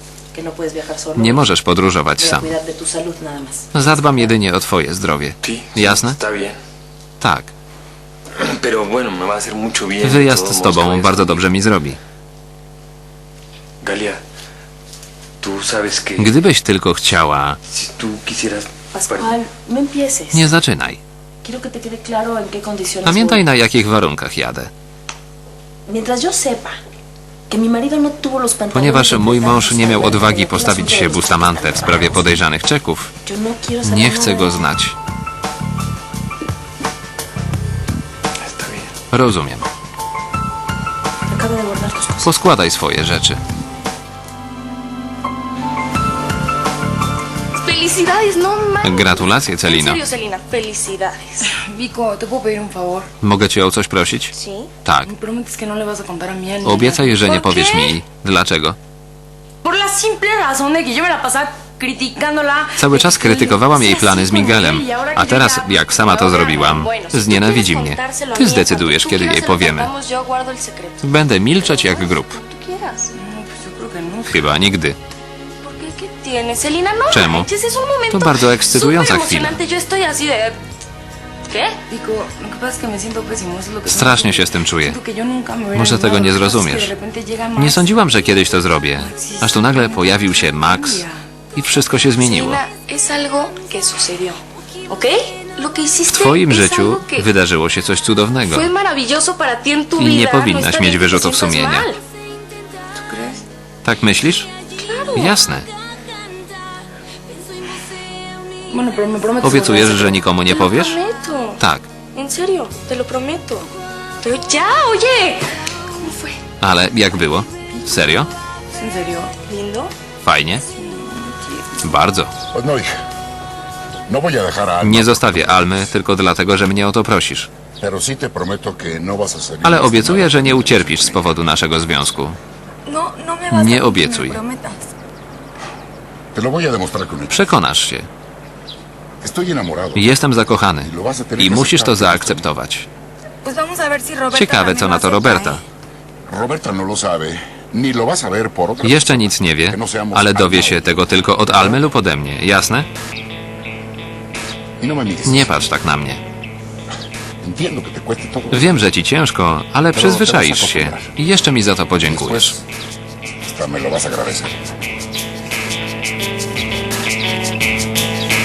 No. Nie możesz podróżować sam. Zadbam jedynie o twoje zdrowie. Jasne? Tak. Wyjazd z tobą bardzo dobrze mi zrobi. Galia, tú sabes que Gdybyś tylko chciała... Pascual, no empieces. Nie zaczynaj. Quiero que te quede claro en qué condiciones Pamiętaj voy. na jakich warunkach jadę. Mientras yo sepa que mi marido no tuvo los pantalones Ponieważ de mój mąż nie miał odwagi asunto postawić się Bustamante w sprawie podejrzanych czeków, Yo no quiero saber nie nada. chcę go znać. Rozumiem. Acaba de guardar tus cosas. Poskładaj swoje rzeczy. Felicidades, no mames. Gratulacje, En Celino. serio, Selena, felicidades. Vico, ¿te puedo pedir un favor? Mogę cię o coś prosić? ¿Sí? Tak. Me prometes que no le vas a contar a mi ni a Obiecaj, że nie ¿Por powiesz mi dlaczego. Por la simple razón de que yo me la pasaba criticándola. Cały czas krytykowałam jej plany z Miguelem, a teraz, jak sama to zrobiłam, znienawidzi mnie. Ty zdecydujesz, kiedy jej powiemy. contamos, yo guardo el secreto. Będę milczeć jak grób. Cuando tú quieras. No, pues yo creo que no. Chyba nigdy. Czemu? manches, es un momento To bardzo ekscytująca chwila. Strasznie się z tym czuję. Może tego nie zrozumiesz. Nie sądziłam, że kiedyś to zrobię. Aż tu nagle pojawił się Max i wszystko się zmieniło. W twoim życiu wydarzyło się coś cudownego. I nie powinnaś no está mieć wyrzutów sumienia. Tak myślisz? Jasne. Obiecujesz, że nikomu nie powiesz? prometo. Tak. Ale jak było? Serio? Fajnie? Bardzo. No. No Nie zostawię Almy tylko dlatego, że mnie o to prosisz. no. Ale obiecuję, że nie ucierpisz z powodu naszego związku. No, no Nie obiecuj. Przekonasz się. Jestem zakochany. Y I musisz to zaakceptować. Ciekawe, co na to Roberta. no Jeszcze nic nie wie, ale dowie się tego tylko od Almy lub ode mnie. Jasne? Y no. Nie patrz tak na mnie. Wiem, że ci ciężko, ale przyzwyczaisz się. I jeszcze mi za to podziękujesz.